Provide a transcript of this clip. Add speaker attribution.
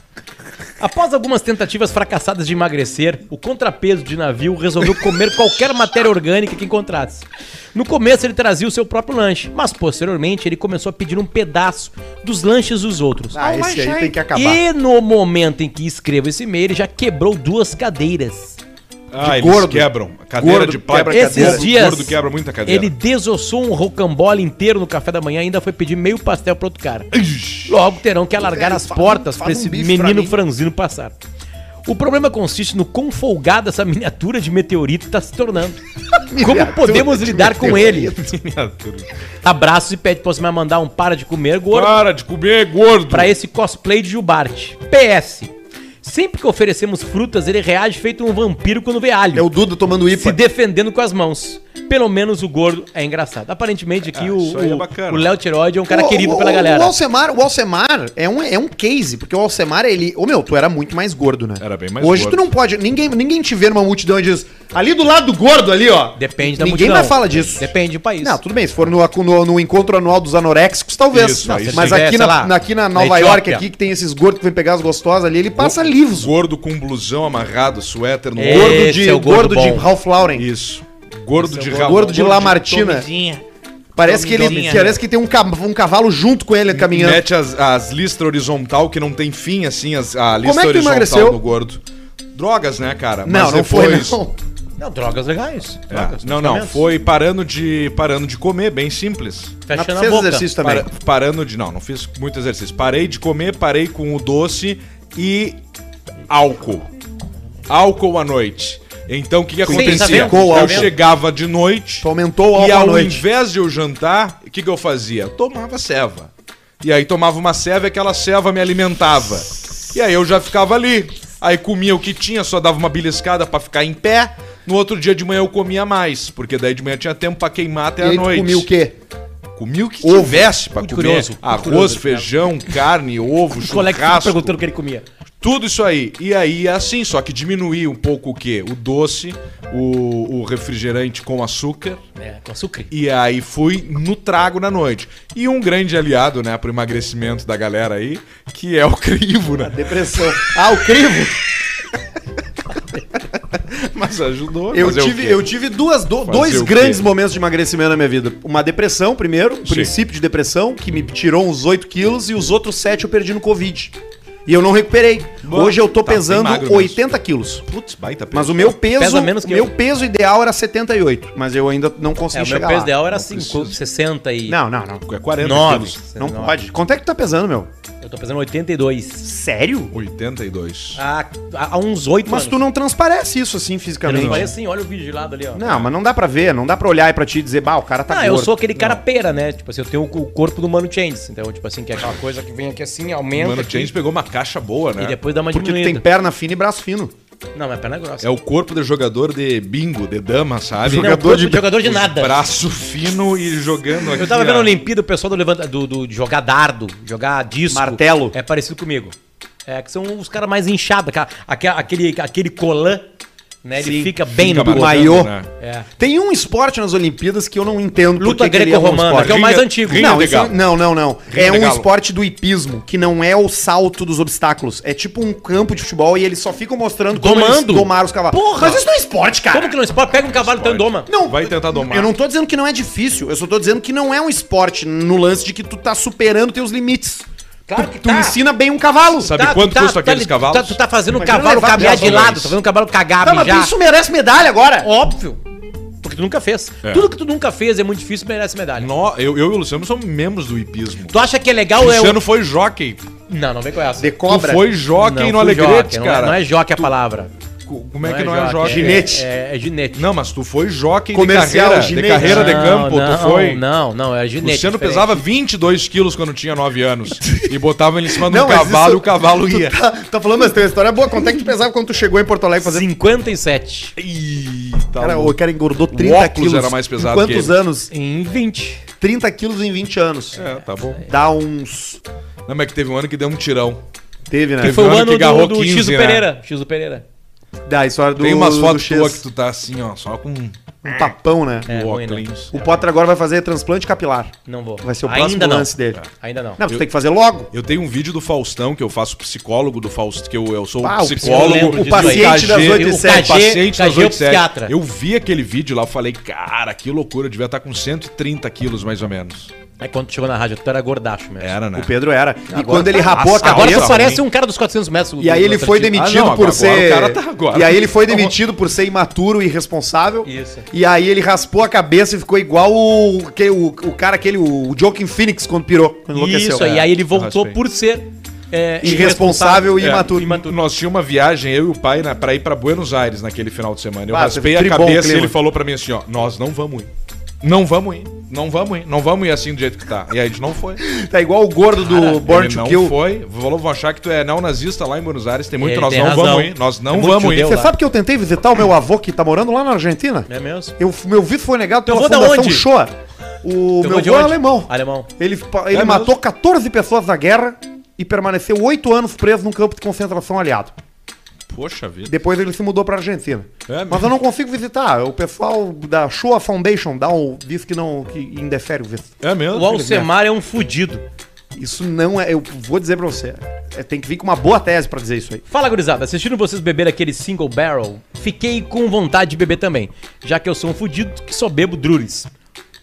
Speaker 1: Após algumas tentativas fracassadas de emagrecer, o contrapeso de navio resolveu comer qualquer matéria orgânica que encontrasse. No começo ele trazia o seu próprio lanche, mas posteriormente ele começou a pedir um pedaço dos lanches dos outros.
Speaker 2: Ah, esse aí
Speaker 1: é-
Speaker 2: tem que acabar.
Speaker 1: E no momento em que escrevo esse e-mail, ele já quebrou duas cadeiras.
Speaker 3: Ah, eles
Speaker 2: gordo.
Speaker 3: quebram. A Cadeira
Speaker 2: Gordo
Speaker 3: de pai.
Speaker 2: quebra
Speaker 3: Gordo-
Speaker 1: Esses dias,
Speaker 3: gordo quebra muita cadeira.
Speaker 1: ele desossou um rocambole inteiro no café da manhã e ainda foi pedir meio pastel pro outro cara. Logo terão que alargar as portas para
Speaker 2: faz um
Speaker 1: esse
Speaker 2: bife pra
Speaker 1: menino
Speaker 2: mim.
Speaker 1: franzino passar. O problema consiste no quão folgada essa miniatura de meteorito está se tornando. Como podemos lidar com ele? Abraços e pede pra você me mandar um para de comer, gordo.
Speaker 3: Para de comer, gordo.
Speaker 1: Pra esse cosplay de Gilbarte. PS. Sempre que oferecemos frutas, ele reage feito um vampiro quando vê alho.
Speaker 2: É o Duda tomando
Speaker 1: se
Speaker 2: IPA.
Speaker 1: defendendo com as mãos. Pelo menos o gordo é engraçado. Aparentemente aqui o,
Speaker 3: isso aí é
Speaker 1: o-
Speaker 3: bacana.
Speaker 1: o Léo Tiroide é um cara
Speaker 2: O-
Speaker 1: querido
Speaker 2: o-
Speaker 1: pela
Speaker 2: o-
Speaker 1: galera.
Speaker 2: O Alcemar, o Alcemar é, um, é um case, porque o Alcemar, ele. Ô meu, tu era muito mais gordo, né?
Speaker 3: Era bem mais
Speaker 2: Hoje
Speaker 3: gordo.
Speaker 2: tu não pode. Ninguém, ninguém te vê numa multidão e diz. Ali do lado do gordo, ali, ó.
Speaker 1: Depende da
Speaker 2: Ninguém
Speaker 1: multidão.
Speaker 2: mais fala disso.
Speaker 1: Depende do país.
Speaker 2: Não, tudo bem, se for no, no- no encontro anual dos anoréxicos, talvez.
Speaker 3: Isso, aí
Speaker 2: mas
Speaker 1: sim.
Speaker 2: aqui,
Speaker 1: Sei
Speaker 2: na,
Speaker 1: lá,
Speaker 2: na- aqui na
Speaker 1: na
Speaker 2: Nova
Speaker 1: Etiópia.
Speaker 2: York, aqui que tem esses gordos que vêm pegar as gostosas ali, ele passa livros.
Speaker 3: Gordo com blusão amarrado, suéter no
Speaker 1: Esse
Speaker 3: gordo. Então
Speaker 1: é o gordo
Speaker 2: de
Speaker 1: bom.
Speaker 2: Ralph Lauren.
Speaker 3: Isso. Gordo de rabo.
Speaker 2: Gordo de Lamartina. Parece que ele
Speaker 4: Dominha.
Speaker 2: parece que tem um, ca- um cavalo junto com ele caminhando.
Speaker 3: Mete as, as listras horizontal que não tem fim, assim, as, a lista
Speaker 2: é que tu
Speaker 3: horizontal
Speaker 2: emagreceu?
Speaker 3: do gordo. Drogas, né, cara?
Speaker 2: não, não foi, não.
Speaker 1: Não, drogas legais.
Speaker 3: É,
Speaker 1: Drogas,
Speaker 3: não, não.
Speaker 1: medicamentos.
Speaker 3: Foi parando de, parando de comer, bem simples.
Speaker 2: Mas tu
Speaker 1: Fechando a
Speaker 2: fez
Speaker 1: boca.
Speaker 2: exercício também.
Speaker 3: Para- parando de. Não, não fiz muito exercício. Parei de comer, parei com o doce e álcool. Álcool à noite. Então o que, que
Speaker 1: tá
Speaker 3: acontecia?
Speaker 1: vendo? Tá
Speaker 3: eu
Speaker 1: vendo?
Speaker 3: chegava de noite
Speaker 2: Tu aumentou o
Speaker 3: e
Speaker 2: álcool à
Speaker 3: ao
Speaker 2: noite.
Speaker 3: invés de eu jantar, o que, que eu fazia? Tomava ceva. E aí tomava uma ceva e aquela ceva me alimentava. E aí eu já ficava ali. Aí comia o que tinha, só dava uma beliscada pra ficar em pé. No outro dia de manhã eu comia mais, porque daí de manhã tinha tempo pra queimar até
Speaker 2: E
Speaker 3: a
Speaker 2: aí tu
Speaker 3: noite.
Speaker 2: comia o quê?
Speaker 3: Comia o que
Speaker 2: Ovo.
Speaker 3: tivesse pra
Speaker 1: Muito
Speaker 3: comer.
Speaker 1: curioso, muito
Speaker 3: Arroz,
Speaker 1: curioso,
Speaker 3: feijão, carne, ovo,
Speaker 1: O colega ficou
Speaker 3: churrasco,
Speaker 1: perguntando o que ele comia.
Speaker 3: tudo isso aí. E aí é assim, só que diminuir um pouco o quê? O doce, o, o refrigerante com açúcar.
Speaker 1: É, com açúcar.
Speaker 3: E aí fui no trago na noite. E um grande aliado, né, pro emagrecimento da galera aí, que é o crivo, né?
Speaker 2: Depressão. Ah, o crivo?
Speaker 3: Mas ajudou.
Speaker 2: Eu
Speaker 3: fazer o
Speaker 2: tive,
Speaker 3: quê?
Speaker 2: eu tive duas, do-
Speaker 3: Fazer
Speaker 2: dois
Speaker 3: o quê?
Speaker 2: grandes momentos de emagrecimento na minha vida. Uma depressão, primeiro, um princípio de depressão, que me tirou uns 8 quilos, e os outros 7 eu perdi no Covid. E eu não recuperei.
Speaker 3: Boa.
Speaker 2: Hoje eu tô
Speaker 3: Tá, bem
Speaker 2: pesando
Speaker 3: magro mesmo.
Speaker 2: 80 quilos.
Speaker 3: Putz, baita
Speaker 2: Mas o meu peso,
Speaker 1: menos que
Speaker 2: o meu
Speaker 1: eu.
Speaker 2: peso ideal era 78, mas eu ainda não consegui
Speaker 1: É, o meu
Speaker 2: chegar
Speaker 1: peso
Speaker 2: lá.
Speaker 1: ideal era 5, 60 e...
Speaker 2: Não, não, não.
Speaker 3: É 40
Speaker 1: 9.
Speaker 3: quilos.
Speaker 2: Não pode. Quanto é que tu tá pesando, meu?
Speaker 1: Eu tô pesando 82.
Speaker 2: Sério?
Speaker 3: 82.
Speaker 1: Há, há há uns 8
Speaker 2: Mas tu não transparece isso assim fisicamente.
Speaker 1: Não, assim, olha o vídeo de lado ali, ó.
Speaker 2: Não, mas não dá pra ver, não dá pra olhar aí pra ti e dizer, bah, o cara tá
Speaker 1: ah,
Speaker 2: gordo.
Speaker 1: eu sou aquele cara pera, né? Tipo assim, eu tenho o corpo do Mano Chains. Então, tipo assim, que é aquela
Speaker 2: Ah,
Speaker 1: coisa que vem aqui assim, aumenta.
Speaker 3: Mano, o
Speaker 1: aqui,
Speaker 3: James pegou uma caixa boa,
Speaker 2: é.
Speaker 3: né?
Speaker 1: E depois dá uma
Speaker 2: Porque tu tem
Speaker 1: diminuída.
Speaker 2: perna fina e braço fino.
Speaker 1: Não, mas perna é grossa.
Speaker 3: É o corpo do jogador de bingo, de dama, sabe?
Speaker 1: Não, o corpo de jogador de nada.
Speaker 3: Braço fino e jogando aqui.
Speaker 1: Eu tava vendo
Speaker 3: ó.
Speaker 1: a Olimpíada, o pessoal do, levanta, do, do de jogar dardo, jogar disco.
Speaker 2: Martelo.
Speaker 1: É parecido comigo. É, que são os caras mais inchados. aquela- aque- Aquele, aquele colã, né? Ele
Speaker 2: Sim,
Speaker 1: fica bem
Speaker 3: fica
Speaker 1: no
Speaker 3: marcado,
Speaker 1: corpo.
Speaker 2: maiô.
Speaker 3: né?
Speaker 1: É.
Speaker 2: Tem um esporte nas Olimpíadas que eu não entendo por
Speaker 1: Luta
Speaker 2: que que ele é um
Speaker 1: greco-romana,
Speaker 2: esporte.
Speaker 1: que é um- o mais
Speaker 3: Rinha-
Speaker 1: antigo.
Speaker 3: rinha
Speaker 2: Não,
Speaker 3: de
Speaker 2: isso-
Speaker 3: galo.
Speaker 2: não, não, não.
Speaker 3: Rinha
Speaker 2: é
Speaker 3: de
Speaker 2: um
Speaker 3: galo.
Speaker 2: esporte do hipismo, que não é o salto dos obstáculos. É tipo um campo de futebol e eles só ficam mostrando como
Speaker 1: Domando.
Speaker 2: eles domaram os cavalos.
Speaker 1: Porra!
Speaker 2: Mas isso não é esporte, cara.
Speaker 1: Como que não esporte? Pega um cavalo e doma.
Speaker 2: Não,
Speaker 3: Vai tentar domar.
Speaker 2: Eu não tô dizendo que não é difícil, eu só tô dizendo que não é um esporte no lance de que tu tá superando teus limites.
Speaker 1: Claro
Speaker 2: tu,
Speaker 1: que
Speaker 2: tu
Speaker 1: tá.
Speaker 2: ensina bem um cavalo.
Speaker 3: Sabe quanto
Speaker 1: custa
Speaker 3: custam aqueles cavalos?
Speaker 1: Tá, tu tá fazendo o
Speaker 2: Imagina
Speaker 1: cavalo
Speaker 2: levar
Speaker 1: caminhar
Speaker 2: pra
Speaker 1: de
Speaker 2: Japão
Speaker 1: lado, tá fazendo o cavalo cagar,
Speaker 2: Tá, mas
Speaker 1: mijar.
Speaker 2: isso merece medalha agora.
Speaker 1: Óbvio. Porque tu nunca fez. Tudo que tu nunca fez é muito difícil merece medalha.
Speaker 3: Nó- eu, eu e o Luciano somos membros do hipismo.
Speaker 1: Tu acha que é legal?
Speaker 3: O
Speaker 1: é
Speaker 3: Luciano foi jockey.
Speaker 1: Não, não vem com essa.
Speaker 2: De
Speaker 3: Tu
Speaker 2: cobra.
Speaker 3: foi jockey
Speaker 1: Não,
Speaker 3: no
Speaker 1: fui
Speaker 3: Alegrete,
Speaker 1: jockey, não é-
Speaker 3: cara.
Speaker 1: Não é joque a palavra.
Speaker 3: Como é que não é jockey?
Speaker 2: Ginete.
Speaker 1: É, é ginete.
Speaker 3: Não, mas tu foi jockey
Speaker 2: Comercial,
Speaker 3: de carreira, de,
Speaker 2: ginete.
Speaker 3: carreira de
Speaker 1: Não,
Speaker 3: campo.
Speaker 1: não,
Speaker 3: tu foi.
Speaker 1: Não, não, é ginete.
Speaker 3: Luciano
Speaker 1: diferente.
Speaker 3: pesava 22 quilos quando tinha 9 anos. e botava ele em cima de um
Speaker 2: mas
Speaker 3: cavalo
Speaker 2: isso-
Speaker 3: e o cavalo
Speaker 2: tu
Speaker 3: ia.
Speaker 2: Tá, tá falando, mas tem uma história boa. Quanto é que tu pesava quando tu chegou em Porto Alegre fazendo
Speaker 1: 57
Speaker 3: Ih, tá
Speaker 2: Cara, o
Speaker 3: louco.
Speaker 2: cara engordou 30
Speaker 3: óculos
Speaker 2: quilos.
Speaker 3: era mais pesado
Speaker 2: em
Speaker 3: que
Speaker 2: quantos
Speaker 3: ele.
Speaker 2: anos?
Speaker 1: em 20.
Speaker 2: 30 quilos em 20 anos.
Speaker 3: É, tá bom.
Speaker 2: Dá uns.
Speaker 3: Não, mas que teve um ano que deu um tirão.
Speaker 2: Teve, né?
Speaker 1: Que foi o
Speaker 3: ano
Speaker 1: ano
Speaker 3: que
Speaker 1: do,
Speaker 3: agarrou
Speaker 1: do
Speaker 3: 15,
Speaker 1: X do
Speaker 3: né?
Speaker 1: Pereira. X do Pereira.
Speaker 2: Da história é do.
Speaker 3: Tem umas
Speaker 2: do
Speaker 3: fotos
Speaker 2: X.
Speaker 3: tuas que tu tá assim, ó, só com
Speaker 2: Um tapão, né?
Speaker 1: É, ruim, né?
Speaker 2: O Potter agora vai fazer transplante capilar.
Speaker 1: Não vou.
Speaker 2: Vai ser o próximo
Speaker 1: Ainda não.
Speaker 2: lance dele.
Speaker 1: Ainda não.
Speaker 2: Não, tu tem que fazer logo.
Speaker 3: Eu tenho um vídeo do Faustão que eu faço psicólogo do Faustão, que eu, eu sou
Speaker 2: Ah,
Speaker 3: o
Speaker 2: o
Speaker 1: psicólogo,
Speaker 3: psicólogo,
Speaker 1: o paciente
Speaker 2: das oito e
Speaker 3: eu-
Speaker 2: sete.
Speaker 3: O paciente das
Speaker 1: KG é o
Speaker 3: 8 e 7.
Speaker 1: psiquiatra.
Speaker 3: Eu vi aquele vídeo lá, eu falei, cara, que loucura, eu devia estar com 130 quilos mais ou menos.
Speaker 1: É quando tu chegou na rádio, tu era gordacho mesmo.
Speaker 3: Era, né?
Speaker 2: O Pedro era. E
Speaker 1: Agora-
Speaker 2: quando ele rapou a
Speaker 3: Nossa, tá.
Speaker 1: Agora
Speaker 2: cabeça.
Speaker 1: tu parece um cara dos 400 metros.
Speaker 2: E aí ele foi
Speaker 1: demitido.
Speaker 2: demitido
Speaker 3: Ah, não,
Speaker 2: por
Speaker 3: agora
Speaker 2: ser.
Speaker 3: o cara tá agora.
Speaker 2: E aí ele foi demitido por ser imaturo e irresponsável.
Speaker 1: Isso.
Speaker 2: E aí ele raspou a cabeça e ficou igual o, que, o, o cara aquele, o Joaquin Phoenix, quando pirou, quando enlouqueceu.
Speaker 1: Isso,
Speaker 5: É.
Speaker 1: e aí ele voltou
Speaker 3: Raspei.
Speaker 1: por ser é,
Speaker 2: Irresponsável e
Speaker 3: É,
Speaker 2: imaturo.
Speaker 3: Nós tínhamos uma viagem, eu e o pai, na, pra ir pra Buenos Aires naquele final de semana. Eu
Speaker 2: Ah,
Speaker 3: raspei
Speaker 2: teve
Speaker 3: a
Speaker 2: tribom
Speaker 3: cabeça e
Speaker 2: clima.
Speaker 3: ele falou pra mim assim, ó, nós não vamos ir. Não vamos ir, não vamos ir, não vamos ir assim do jeito que tá. E aí a gente não foi.
Speaker 2: Tá igual o gordo do Born
Speaker 3: ele
Speaker 2: to
Speaker 3: não
Speaker 2: Kill.
Speaker 3: foi. Falou, vão achar que tu é neonazista lá em Buenos Aires, tem muito,
Speaker 1: Ele
Speaker 3: nós
Speaker 1: tem
Speaker 3: não
Speaker 1: razão.
Speaker 3: vamos ir, nós não
Speaker 1: Muito
Speaker 3: vamos ir.
Speaker 1: judeu
Speaker 2: Você
Speaker 1: lá.
Speaker 2: sabe que eu tentei visitar o meu avô que tá morando lá na Argentina?
Speaker 1: É mesmo?
Speaker 2: Eu, meu visto foi negado pela
Speaker 1: avô da
Speaker 2: Fundação
Speaker 1: onde?
Speaker 2: Shoah. O
Speaker 1: Teu
Speaker 2: meu
Speaker 1: avô de
Speaker 2: avô é
Speaker 1: onde?
Speaker 2: alemão.
Speaker 1: Alemão.
Speaker 2: Ele, pa- ele
Speaker 3: É
Speaker 2: matou 14 pessoas na guerra e permaneceu 8 anos preso num campo de concentração aliado.
Speaker 3: Poxa vida.
Speaker 2: Depois ele se mudou pra Argentina.
Speaker 3: É
Speaker 2: Mas eu não consigo visitar. O pessoal da Shoah Foundation dá um, diz que não que indefere o visto.
Speaker 3: É mesmo?
Speaker 1: O Alcemar é um fudido.
Speaker 2: Isso não é. Eu vou dizer pra você. é- tem que vir com uma boa tese pra dizer isso aí.
Speaker 1: Fala, gurizada. Assistindo vocês beber aquele single barrel, fiquei com vontade de beber também, já que eu sou um fudido que só bebo druris.